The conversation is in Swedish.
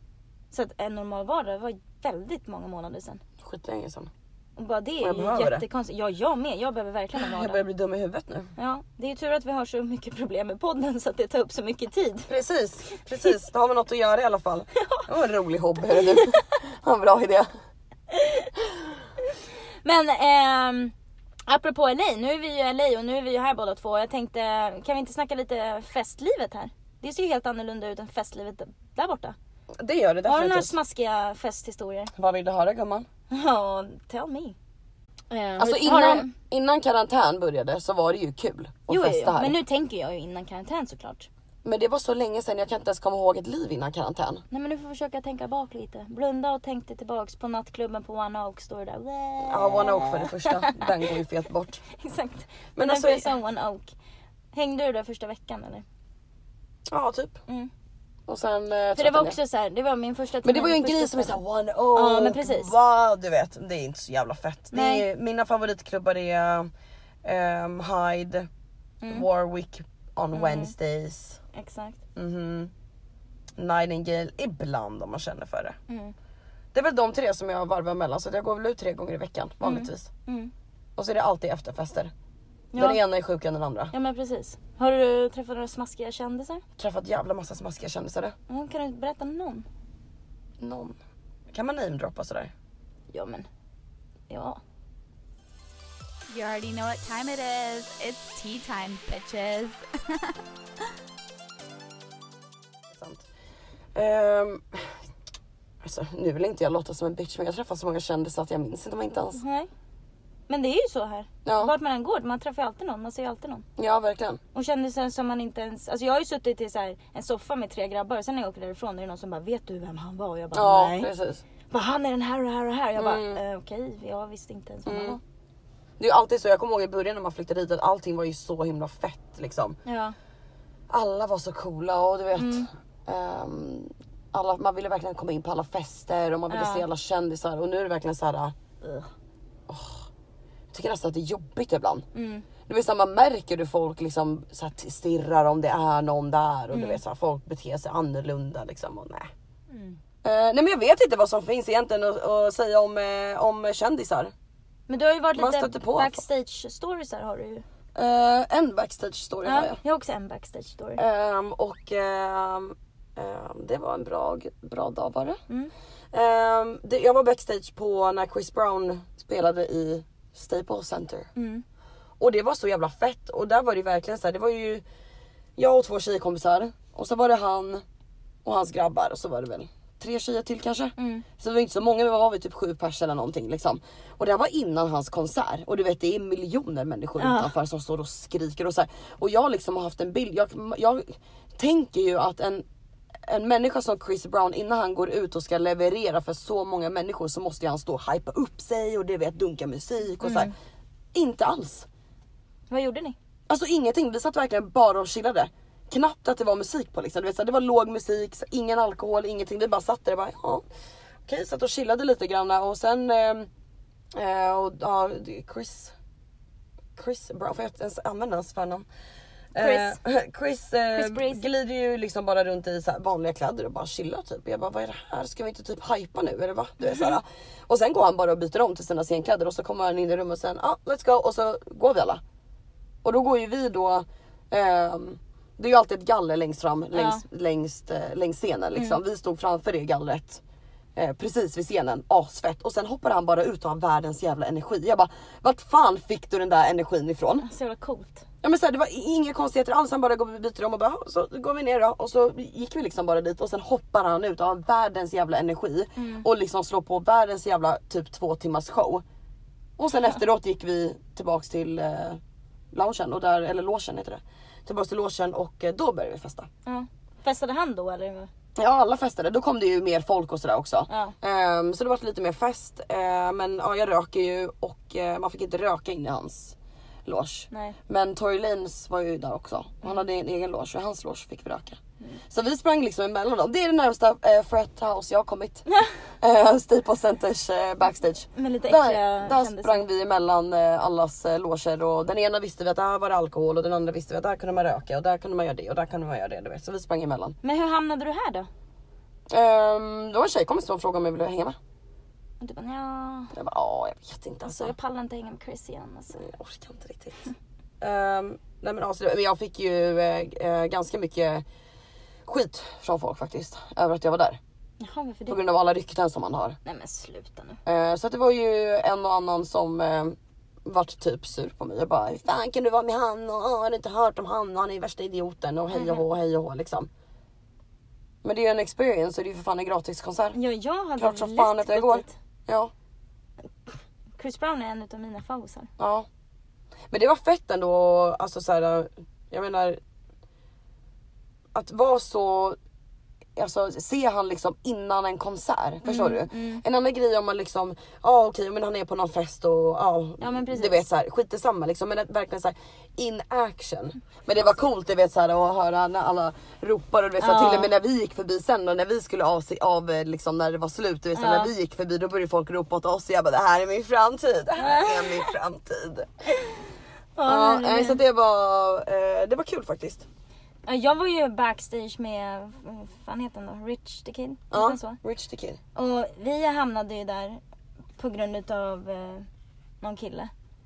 Så att en normal vardag var väldigt många månader sedan. skitlänge sedan. Och bara det jag är behöver ju det. jättekonstigt. Ja, jag med. Jag behöver verkligen en Jag vardag. börjar bli dum i huvudet nu. Ja, det är ju tur att vi har så mycket problem med podden så att det tar upp så mycket tid. Precis, precis. Då har man något att göra i alla fall. Det var en rolig hobby hörru du. Ha en bra idé. Men ehm, apropå LA, nu är vi ju i LA och nu är vi ju här båda två. Jag tänkte, kan vi inte snacka lite festlivet här? Det ser ju helt annorlunda ut än festlivet där borta. Det gör det Har du några definitivt. smaskiga festhistorier? Vad vill du höra gumman? Ja, tell me. Eh, Alltså har du- innan, innan karantän började så var det ju kul att Jo, jo, festa jo, men här. Men, nu tänker jag ju innan karantän såklart. det var så länge sedan jag kan inte ens komma ihåg ett liv innan karantän. Nej men du får försöka tänka bak lite. Blunda och tänk dig tillbaks på nattklubben på One Oak står det där. Ja One Oak för det första, den går ju fet bort. Exakt. Men, Men därför jag alltså- sa One Oak. Hängde du där första veckan eller? Ja typ. Mm. Och sen För eh, det var tröttnade jag. också så här, det var min första Men det var ju en första grej som är kvällen. såhär one oak, Ja, men precis. vad du vet. Det är inte så jävla fett. Det Nej. är, mina favoritklubbar är ehm, Hyde, Mm. Warwick on Wednesdays, Exakt. mhm, Nightingale ibland om man känner för det. Mm. Det är väl de tre som jag varvar mellan så att jag går väl ut tre gånger i veckan vanligtvis. Mm. Och så är det alltid efterfester. Den Ja. ena är sjukare än den andra. ja men precis. Har du träffat några smaskiga kändisar? Träffat jävla massa smaskiga kändisar. Ja, Kan du berätta någon? Någon. Kan man namedroppa sådär? Ja men. Ja. You already know what time it is. It's tea time, bitches. Sant. Ehm, alltså, nu vill inte jag låta som en bitch men jag träffar så många kändisar att jag minns inte, inte ens. Nej. Men det är ju så här. Ja, Vart man än går, man träffar ju alltid någon. Man ser ju alltid någon. ja verkligen. Och kändisar som man inte ens... Alltså jag har ju suttit i så här, en soffa med tre grabbar och sen när jag åker därifrån är det någon som bara vet du vem han var? Och jag bara Ja nej. precis. Bara, han är den här och den här och den här. Jag bara Mm. eh, okej, jag visste inte ens vem han var. Mm. Det är ju alltid så, jag kommer ihåg i början när man flyttade hit att allting var ju så himla fett liksom. Ja. Alla var så coola och du vet. ehm, alla, man ville verkligen komma in på alla fester och man ville Ja. se alla kändisar och nu är det verkligen så här. Ugh. Jag tycker nästan att det är jobbigt ibland. Mm. Du vet så här, man märker hur folk liksom så här, stirrar om det är någon där och du vet så här, folk beter sig annorlunda liksom och nej. Eh, nej men jag vet inte vad som finns egentligen att, att säga om, eh, om kändisar. Men du har ju varit Man lite stöter på. backstage stories här har du ju. Eh, en backstage story har jag. jag har också en backstage story. Ehm, och ehm, ehm, det var en bra, bra dag var det. Mm. Ehm, det. Jag var backstage på när Chris Brown spelade i Staples Center. Mm. Och det var så jävla fett och där var det ju verkligen så här, det var ju jag och två tjejkompisar och så var det han och hans grabbar och så var det väl tre tjejer till kanske. Mm. Så det var inte så många, men vad var vi typ sju pers eller någonting liksom. Och det här var innan hans konsert och du vet det är miljoner människor Ja. utanför som står och skriker och så här. Och jag liksom har haft en bild, jag, jag tänker ju att en en människa som Chris Brown innan han går ut och ska leverera för så många människor så måste ju han stå och hypa upp sig och du vet dunka musik och så Mm. här. Inte alls. Vad gjorde ni? Alltså ingenting, vi satt verkligen bara och chillade. Knappt att det var musik på liksom. Du vet, så här, det var låg musik, så ingen alkohol, ingenting. Vi bara satt där och bara ja. Okej, satt och chillade lite grann och sen... Eh, eh, och, ja, Chris... Chris Brown, får jag ens använda hans förnamn? Chris. Eh, Chris, eh, Chris Breeze. glider ju liksom bara runt i så här vanliga kläder och bara chillar typ. Jag bara vad är det här? Ska vi inte typ hypa nu eller va? Du vet, så här. Och sen går han bara och byter om till sina scenkläder och så kommer han in i rummet och sen ah, let's go och så går vi alla. Och då går ju vi då, ehm, det är ju alltid ett galler längst fram längs, längst, eh, längs scenen liksom. Vi stod framför det gallret eh, precis vid scenen, asfett. Och sen hoppar han bara ut och har världens jävla energi. Jag bara, vart fan fick du den där energin ifrån? Så jävla coolt. Ja men så här, det var inga konstigheter alls, han bara går och byter om och bara "Ja, så går vi ner då och så gick vi liksom bara dit och sen hoppar han ut och har världens jävla energi Mm. och liksom slår på världens jävla typ två timmars show. Och sen efteråt gick vi tillbaks till eh, loungen och där, eller logen heter det. Tillbaks till logen och eh, då började vi festa. Ja. Festade han då eller? Ja alla festade, då kom det ju mer folk och sådär också. Ja. Ehm, så det var lite mer fest. Ehm, men ja, jag röker ju och eh, man fick inte röka in i hans loge. Nej. Men Tory Lanez var ju där också. Och han hade en egen loge och i hans loge fick vi röka. Så vi sprang liksom emellan dem. Det är det närmsta eh, frat house jag har kommit. eh, Staples Centers eh, backstage. Med lite äckliga Där, där kändisar. sprang vi emellan eh, allas eh, loger och den ena visste vi att där var det alkohol och den andra visste vi att där kunde man röka och där kunde man göra det och där kunde man göra det. Du vet. Så vi sprang emellan. Men hur hamnade du här då? Um, det var en tjejkompis som frågade om jag ville hänga med. Och du bara ja. Jag bara, "Ja, jag vet Alltså inte alltså. jag pallar inte hänga med Chris igen alltså. Jag orkar inte riktigt. Ehm, nej men alltså, det- men jag fick ju eh, eh, ganska mycket skit från folk faktiskt. Över att jag var där. Jaha varför På det? grund av alla rykten som man har. Nej men sluta nu. Eh, så att det var ju en och annan som eh, vart typ sur på mig och bara hur fan kan du vara med han och ah, har du inte hört om han och han är värsta idioten och hej och hå hej och hå liksom. Men det är ju en experience och det är ju för fan en gratiskonsert. Ja jag hade Klart som lätt fan att jag gått går. dit. Ja, Chris Brown är en av mina favoriter. ja. Men det var fett ändå alltså så här, jag menar att vara så Alltså se han liksom innan en konsert, Mm, förstår du? En annan grej om man liksom, ja okej men han är på någon fest och Ja, men precis. du vet såhär skit i samma liksom men att verkligen såhär in action. Men det var coolt du vet såhär att höra när alla ropar och du vet så här, Alltså- Ja. till och med när vi gick förbi sen och när vi skulle av, sig- av eh, liksom när det var slut, du vet så här, Ja. när vi gick förbi då började folk ropa åt oss och jag bara det här är min framtid, det här är min framtid. ja, nej, så det var, eh, det var kul faktiskt. Ja, Jag var ju backstage med, vad fan heter han då? Rich the Kid? Heter Ja, han så? Rich the Kid. Och vi hamnade ju där på grund av eh, någon kille.